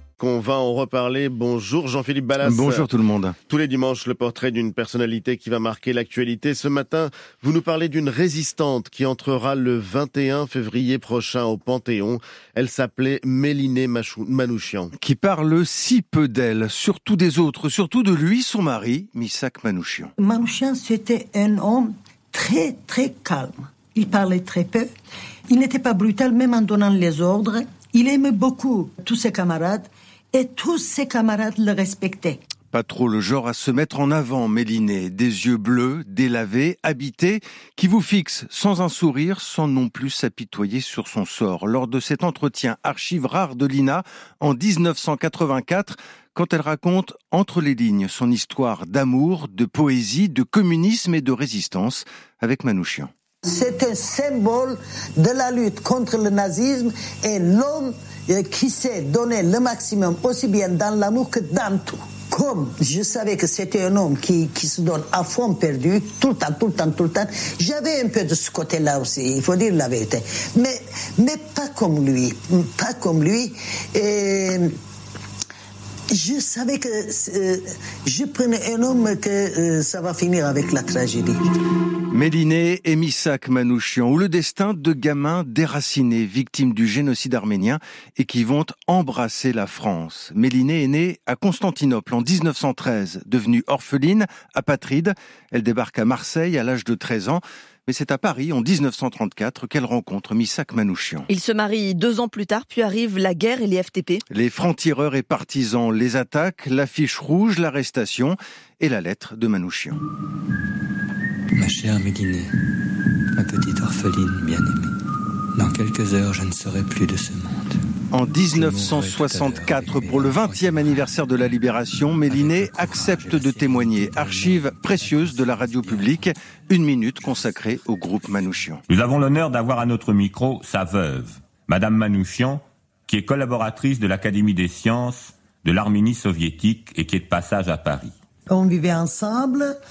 Qu'on va en reparler. Bonjour Jean-Philippe Ballas. Bonjour tout le monde. Tous les dimanches, le portrait d'une personnalité qui va marquer l'actualité. Ce matin, vous nous parlez d'une résistante qui entrera le 21 février prochain au Panthéon. Elle s'appelait Mélinée Manouchian. Qui parle si peu d'elle, surtout des autres, surtout de lui, son mari, Missak Manouchian. Manouchian, c'était un homme très, très calme. Il parlait très peu. Il n'était pas brutal, même en donnant les ordres. Il aimait beaucoup tous ses camarades et tous ses camarades le respectaient. Pas trop le genre à se mettre en avant, Méliné. Des yeux bleus, délavés, habités, qui vous fixent sans un sourire, sans non plus s'apitoyer sur son sort. Lors de cet entretien archive rare de Lina, en 1984, quand elle raconte entre les lignes son histoire d'amour, de poésie, de communisme et de résistance avec Manouchian. C'est un symbole de la lutte contre le nazisme et l'homme euh, qui sait donner le maximum aussi bien dans l'amour que dans tout. Comme je savais que c'était un homme qui, qui se donne à fond perdu, tout le temps, tout le temps, tout le temps, j'avais un peu de ce côté-là aussi, il faut dire la vérité. Mais, mais pas comme lui, pas comme lui. Je savais que euh, je prenais un homme que euh, ça va finir avec la tragédie. Méliné et Missak Manouchian, ou le destin de gamins déracinés, victimes du génocide arménien et qui vont embrasser la France. Méliné est née à Constantinople en 1913, devenue orpheline, apatride. Elle débarque à Marseille à l'âge de 13 ans mais c'est à Paris, en 1934, qu'elle rencontre Missak Manouchian. Ils se marient deux ans plus tard, puis arrive la guerre et les FTP. Les francs-tireurs et partisans les attaquent, l'affiche rouge, l'arrestation et la lettre de Manouchian. Ma chère Mélinée, ma petite orpheline bien-aimée, dans quelques heures je ne serai plus de ce monde. En 1964, pour le 20e anniversaire de la libération, Méliné accepte de témoigner. Archive précieuse de la radio publique, une minute consacrée au groupe Manouchian. Nous avons l'honneur d'avoir à notre micro sa veuve, Madame Manouchian, qui est collaboratrice de l'Académie des sciences de l'Arménie soviétique et qui est de passage à Paris. On vivait ensemble